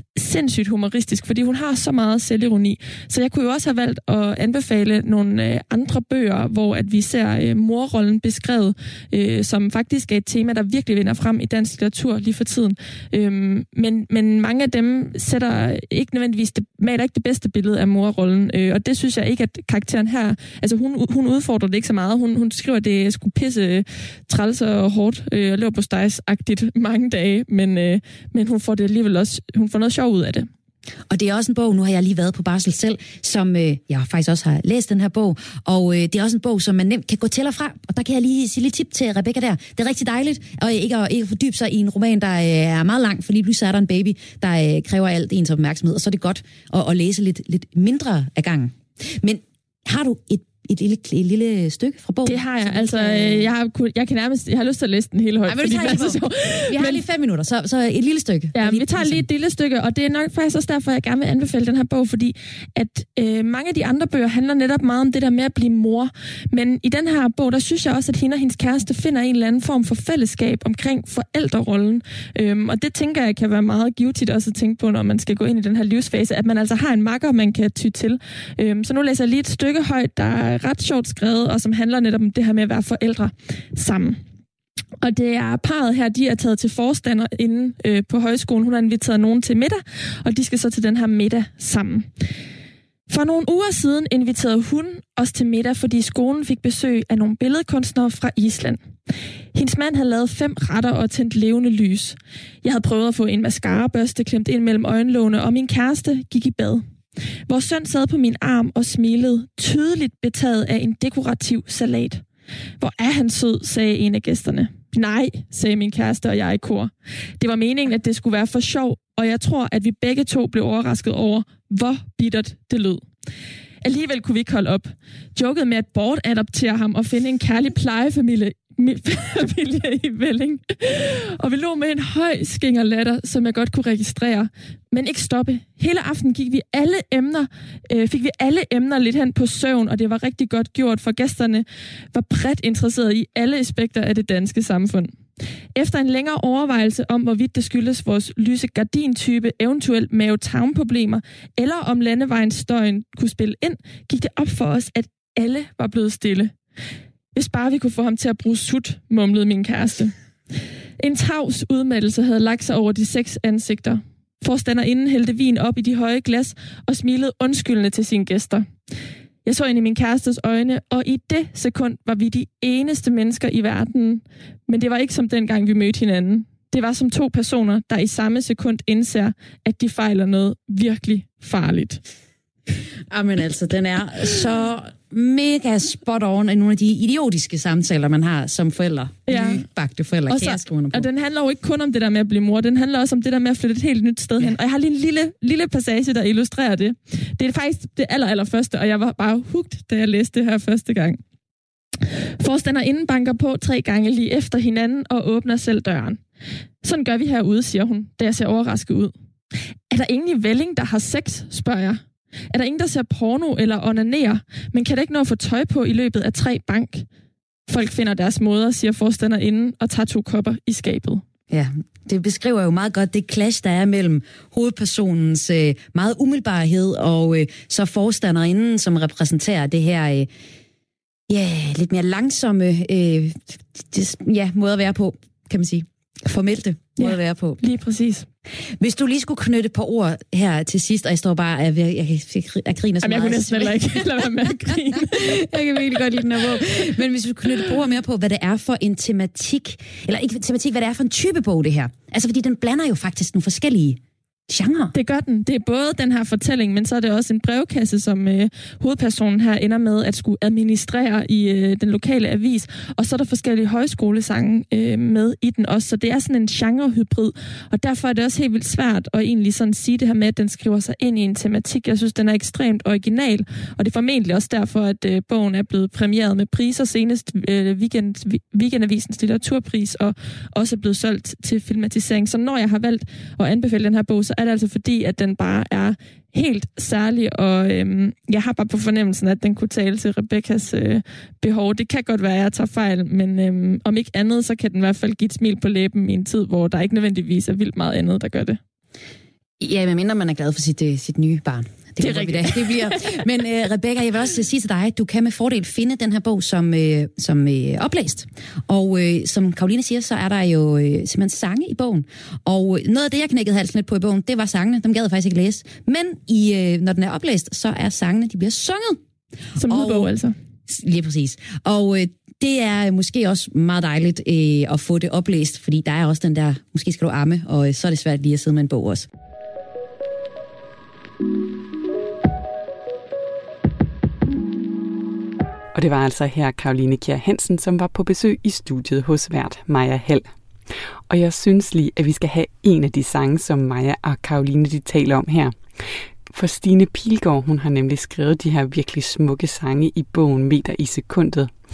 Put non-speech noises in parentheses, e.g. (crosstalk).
sindssygt humoristisk, fordi hun har så meget selvironi. Så jeg kunne jo også have valgt at anbefale nogle øh, andre bøger, hvor at vi ser øh, morrollen beskrevet, øh, som faktisk er et tema, der virkelig vinder frem i dansk litteratur lige for tiden. Øhm, men, men mange af dem sætter ikke nødvendigvis det, maler ikke det bedste billede af morrollen, øh, og det synes jeg ikke, at karakteren her, altså hun, hun udfordrer det ikke så meget. Hun, hun skriver, at det skulle pisse øh, træls og hårdt, øh, og løber på agtigt mange dage, men, øh, men hun får det alligevel også, hun får noget sjov ud af det. Og det er også en bog, nu har jeg lige været på barsel selv, som øh, jeg faktisk også har læst den her bog, og øh, det er også en bog, som man nemt kan gå til og fra, og der kan jeg lige sige lidt tip til Rebecca der. Det er rigtig dejligt, og ikke at, ikke at fordybe sig i en roman, der øh, er meget lang, for lige pludselig er der en baby, der øh, kræver alt ens opmærksomhed, og så er det godt at, at læse lidt, lidt mindre af gangen. Men har du et et lille, et lille stykke fra bogen? Det har jeg. Altså, jeg, har, jeg kan nærmest, jeg har lyst til at læse den hele højt. Ej, men det er så. Vi har men, lige fem minutter, så, så et lille stykke. Ja, vi tager lige et lille stykke, og det er nok faktisk også derfor, jeg gerne vil anbefale den her bog, fordi at øh, mange af de andre bøger handler netop meget om det der med at blive mor. Men i den her bog, der synes jeg også, at hende og hendes kæreste finder en eller anden form for fællesskab omkring forældrerollen. Øhm, og det tænker jeg kan være meget givetigt også at tænke på, når man skal gå ind i den her livsfase, at man altså har en makker, man kan ty til. Øhm, så nu læser jeg lige et stykke højt, der er ret sjovt skrevet, og som handler netop om det her med at være forældre sammen. Og det er parret her, de er taget til forstander inde øh, på højskolen. Hun har inviteret nogen til middag, og de skal så til den her middag sammen. For nogle uger siden inviterede hun os til middag, fordi skolen fik besøg af nogle billedkunstnere fra Island. Hendes mand havde lavet fem retter og tændt levende lys. Jeg havde prøvet at få en mascarabørste klemt ind mellem øjenlågene, og min kæreste gik i bad. Vores søn sad på min arm og smilede, tydeligt betaget af en dekorativ salat. Hvor er han sød, sagde en af gæsterne. Nej, sagde min kæreste og jeg i kor. Det var meningen, at det skulle være for sjov, og jeg tror, at vi begge to blev overrasket over, hvor bittert det lød. Alligevel kunne vi ikke holde op. Jokede med at bortadoptere ham og finde en kærlig plejefamilie familie (laughs) i Velling. Og vi lå med en høj latter, som jeg godt kunne registrere. Men ikke stoppe. Hele aften gik vi alle emner, øh, fik vi alle emner lidt hen på søvn, og det var rigtig godt gjort, for gæsterne var bredt interesseret i alle aspekter af det danske samfund. Efter en længere overvejelse om, hvorvidt det skyldes vores lyse gardintype, eventuelt mave problemer eller om landevejens støjen kunne spille ind, gik det op for os, at alle var blevet stille. Hvis bare vi kunne få ham til at bruge sut, mumlede min kæreste. En tavs udmattelse havde lagt sig over de seks ansigter. Forstanderinden hældte vin op i de høje glas og smilede undskyldende til sine gæster. Jeg så ind i min kærestes øjne, og i det sekund var vi de eneste mennesker i verden. Men det var ikke som dengang, vi mødte hinanden. Det var som to personer, der i samme sekund indser, at de fejler noget virkelig farligt. Amen altså, den er så mega spot on i nogle af de idiotiske samtaler, man har som forældre. Ja. Nybagte forældre, og, så, på. og den handler jo ikke kun om det der med at blive mor, den handler også om det der med at flytte et helt nyt sted ja. hen. Og jeg har lige en lille, lille passage, der illustrerer det. Det er faktisk det aller, aller første, og jeg var bare hugt, da jeg læste det her første gang. inden banker på tre gange lige efter hinanden og åbner selv døren. Sådan gør vi herude, siger hun, da jeg ser overrasket ud. Er der ingen i Velling, der har sex, spørger jeg. Er der ingen, der ser porno eller onanerer, men kan det ikke nå at få tøj på i løbet af tre bank? Folk finder deres måder, siger forstanderinden, og tager to kopper i skabet. Ja, det beskriver jo meget godt det clash, der er mellem hovedpersonens øh, meget umiddelbarhed og øh, så forstanderinden, som repræsenterer det her øh, ja, lidt mere langsomme øh, det, ja, måde at være på, kan man sige. Formelte måde ja, at være på. lige præcis. Hvis du lige skulle knytte et par ord her til sidst, og jeg står bare, jeg, jeg, jeg, jeg griner så Jamen, meget. Jeg kunne næsten heller ikke (laughs) lade være med at grine. jeg kan virkelig godt lide den her bog. Men hvis du kunne knytte et ord mere på, hvad det er for en tematik, eller ikke tematik, hvad det er for en type bog, det her. Altså, fordi den blander jo faktisk nogle forskellige genre. Det gør den. Det er både den her fortælling, men så er det også en brevkasse, som øh, hovedpersonen her ender med at skulle administrere i øh, den lokale avis. Og så er der forskellige højskolesange øh, med i den også. Så det er sådan en genrehybrid. Og derfor er det også helt vildt svært at egentlig sådan sige det her med, at den skriver sig ind i en tematik. Jeg synes, den er ekstremt original. Og det er formentlig også derfor, at øh, bogen er blevet præmieret med priser senest øh, weekend, Weekendavisens litteraturpris, og også er blevet solgt til filmatisering. Så når jeg har valgt at anbefale den her bog, så er det altså fordi, at den bare er helt særlig, og øhm, jeg har bare på fornemmelsen, at den kunne tale til Rebekkas øh, behov. Det kan godt være, at jeg tager fejl, men øhm, om ikke andet, så kan den i hvert fald give et smil på læben i en tid, hvor der ikke nødvendigvis er vildt meget andet, der gør det. Ja, men mindre man er glad for sit, øh, sit nye barn. Det, det er rigtigt. Det bliver. Men uh, Rebecca, jeg vil også sige til dig, at du kan med fordel finde den her bog som, uh, som uh, oplæst. Og uh, som Karoline siger, så er der jo uh, simpelthen sange i bogen. Og uh, noget af det, jeg knækkede halsen lidt på i bogen, det var sangene. Dem gad jeg faktisk ikke læse. Men i, uh, når den er oplæst, så er sangene, de bliver sunget. Som lydbog altså? Lige præcis. Og uh, det er måske også meget dejligt uh, at få det oplæst, fordi der er også den der, måske skal du arme, og uh, så er det svært lige at sidde med en bog også. Og det var altså her Karoline Kjær Hansen, som var på besøg i studiet hos vært Maja Hall. Og jeg synes lige, at vi skal have en af de sange, som Maja og Karoline de taler om her. For Stine Pilgaard, hun har nemlig skrevet de her virkelig smukke sange i bogen Meter i sekundet.